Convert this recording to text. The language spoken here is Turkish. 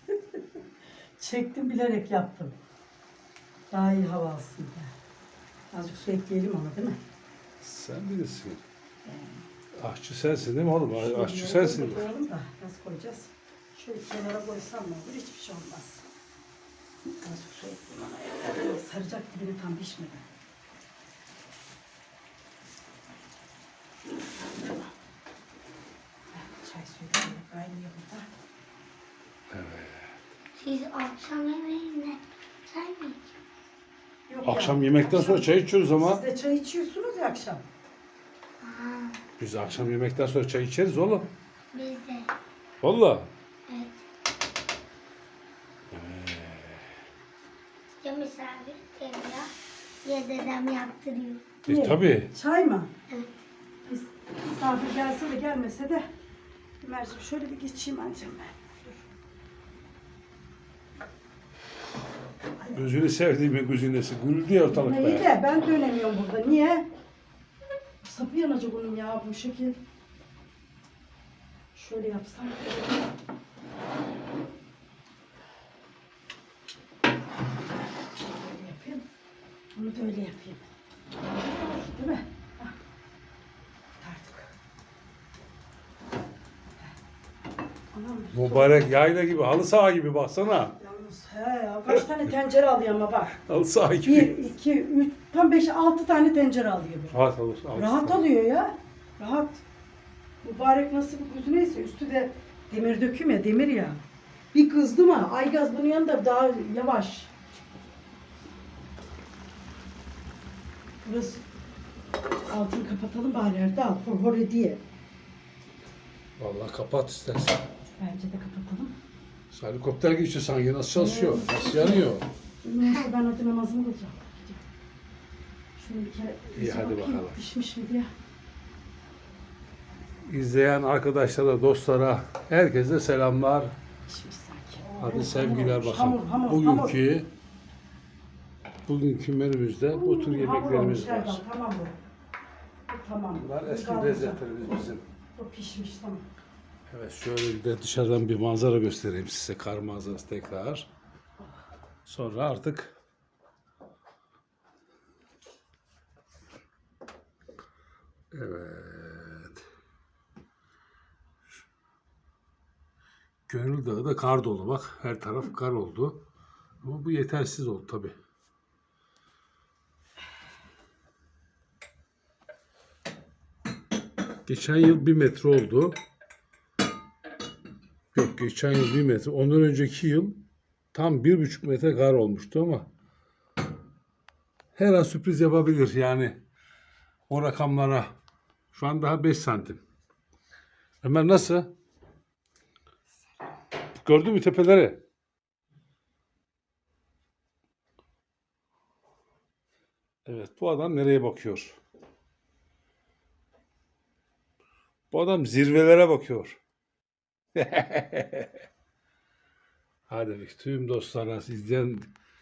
Çektim bilerek yaptım. Daha iyi hava alsın diye. Azıcık su ekleyelim ona değil mi? Sen bilirsin. Aşçı sensin değil mi oğlum? Aşçı sensin. Koyalım da nasıl koyacağız? Şöyle kenara koysam ne olur? Hiçbir şey olmaz. Azıcık ekleyeyim ona. Saracak dibini tam pişmedi. Çay suyu kaynıyor burada. Siz akşam yemeğinde çay mı içiyorsunuz? Yok Akşam ya, yemekten sonra akşam- çay içiyoruz ama. Siz de çay içiyorsunuz ya akşam. Aa, Biz akşam yemekten sonra çay içeriz oğlum. biz de. Vallahi. Evet. Ya misafir geliyor ya dedem yaptırıyor. E, tabii. Çay mı? Evet. Biz misafir gelse de gelmese de Ömerciğim şöyle bir geçeyim anneciğim ben. Gözünü sevdiğimin gözünesi. Gürüldü ya ortalıkta. İyi de ben dönemiyorum burada. Niye? Sapı yanacak onun ya bu şekil. Şöyle yapsam. Böyle yapayım. Bunu da öyle yapayım. Değil mi? Hah. Artık. Anam, Mübarek yayla gibi, halı saha gibi baksana. Yalnız he ya kaç tane tencere alıyor ama bak. Halı saha Bir, gibi. iki, üç, tam beş, altı tane tencere alıyor. bu. Rahat alır. alır. Rahat alıyor ya. Rahat. Mübarek nasıl bir kuzu neyse üstü de demir döküm ya demir ya. Bir kızdı mı Aygaz bunun yanında daha yavaş. Burası altını kapatalım bari Erdal hor hor diye. Vallahi kapat istersen. Bence de kapatalım. Helikopter geçiyor sanki. Nasıl çalışıyor? Nasıl yanıyor? Neyse ben hadi namazımı kılacağım. Şunu bir kere İyi, hadi bakalım. Pişmiş mi diye. İzleyen arkadaşlara, dostlara, herkese selamlar. Pişmiş sanki. Hadi sevgiler hamur bakalım. Hamur, hamur. bugünkü bugünkü menümüzde bu tür yemeklerimiz var. Tamam bu. Bu tamam. Bunlar Bu eski kaldı. lezzetlerimiz bizim. Bu pişmiş tamam. Evet şöyle bir de dışarıdan bir manzara göstereyim size. Kar manzarası tekrar. Sonra artık Evet. Gönül Dağı da kar dolu bak. Her taraf kar oldu. Ama bu yetersiz oldu tabi. Geçen yıl bir metre oldu. Yok geçen yıl bir metre. Ondan önceki yıl tam bir buçuk metre kar olmuştu ama her an sürpriz yapabilir yani o rakamlara. Şu an daha 5 santim. Ömer nasıl? Gördün mü tepeleri? Evet bu adam nereye bakıyor? Bu adam zirvelere bakıyor. Hadi tüm dostlara, izleyen,